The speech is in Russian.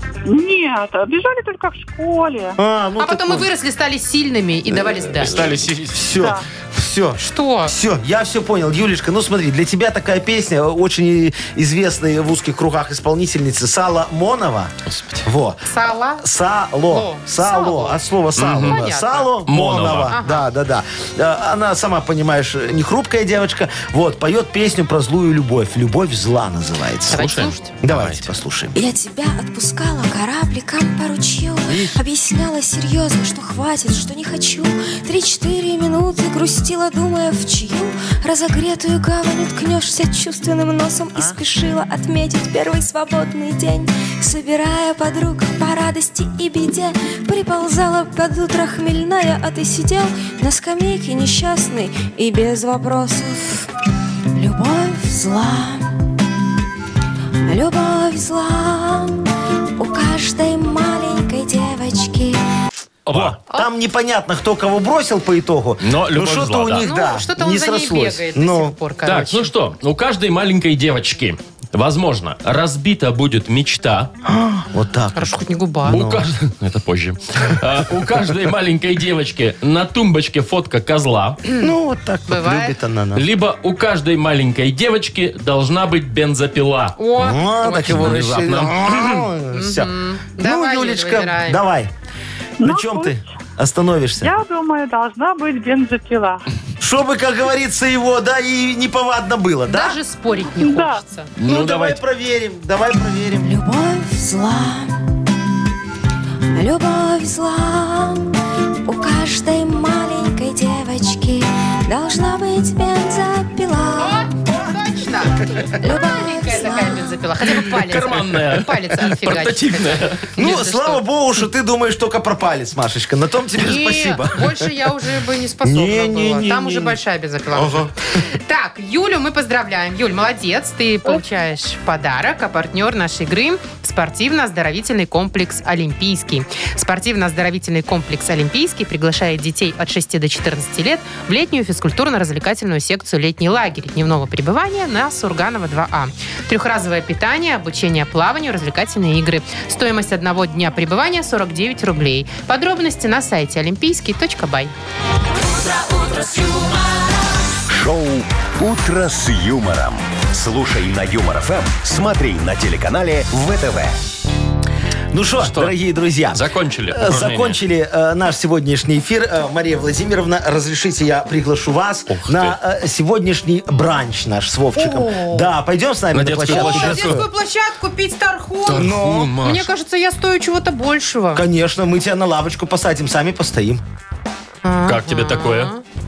Нет, обижали только в школе. А, ну Э, А потом мы выросли, стали сильными и давали сдачи. Стали си- Все, Да. все, Что? Все, я все понял. Юлечка, ну смотри, для тебя такая песня, э, очень известная в узких кругах исполнительницы Сала Монова. Господи. Во. Сала? Сало. О, Сало. сало. От слова сало. да. Понятно. Сало Монова. Монова. Да, да, да. Э, Она сама, понимаешь, не хрупкая девочка. Вот, поет песню про злую любовь. Любовь зла называется. Давайте Слушаем. слушать. Давайте послушаем. Я тебя отпускала корабликам по ручью Объясняла серьезно, что хватит, что не хочу Три-четыре минуты грустила, думая, в чью Разогретую гавань ткнешься чувственным носом И спешила отметить первый свободный день Собирая подруг по радости и беде Приползала под утро хмельная, а ты сидел На скамейке несчастный и без вопросов Любовь зла Любовь зла у каждой маленькой девочки. Опа. Там непонятно, кто кого бросил по итогу. Но ну любовь что-то зла, у да. них, Ну, да, что-то он не за ней срослось. бегает до Ну, сих пор, Так, короче. ну что, у каждой маленькой девочки, возможно, разбита будет мечта. вот так. Хорошо, хоть не А губа. ну. У каждой... Это позже. А, У каждой маленькой девочки на тумбочке фотка козла. Ну, вот так вот Бывает. любит она нас. Либо у каждой маленькой девочки должна быть бензопила. О, А, так его внезапно. расщелили. Всё. Ну, Давай, Юль, Юлечка, выбираем. давай. На Ну, чем пусть. ты остановишься? Я думаю, должна быть бензопила. Чтобы, как говорится, его, да, и неповадно было, да? Даже спорить не Да. хочется. Ну, давай давайте. проверим, давай проверим. Любовь зла, любовь зла у каждой маленькой девочки должна быть бензопила. Точно. Любовь Маленькая такая зла запила. Хотя бы палец. Карманная. Палец отфигачить. Портативная. хотя бы. Ну, Если слава что. богу, что ты думаешь только про палец, Машечка. На том тебе И спасибо. больше я уже бы не способна Не-не-не-не. была. Там уже большая бензопила. Ага. Так, Юлю мы поздравляем. Юль, молодец, ты получаешь подарок, а партнер нашей игры – спортивно-оздоровительный комплекс «Олимпийский». Спортивно-оздоровительный комплекс «Олимпийский» приглашает детей от 6 до 14 лет в летнюю физкультурно-развлекательную секцию «Летний лагерь» дневного пребывания на Сурганова 2А. Трехразовое питание, обучение плаванию, развлекательные игры. Стоимость одного дня пребывания – 49 рублей. Подробности на сайте олимпийский.бай. Шоу «Утро с юмором». Слушай на Юмор ФМ, смотри на телеканале ВТВ. Ну что, Что? дорогие друзья. Закончили э, упражнение? Закончили э, наш сегодняшний эфир. Э, Мария Владимировна, разрешите, я приглашу вас Ух на э, сегодняшний бранч наш с Вовчиком. Да, пойдем с нами На на, детскую площадку. площадку. На Сейчас детскую площадку пить Тархун. Тархун, Маш. Мне кажется, я стою чего-то большего. Конечно, мы тебя на лавочку посадим, сами постоим. Как тебе такое?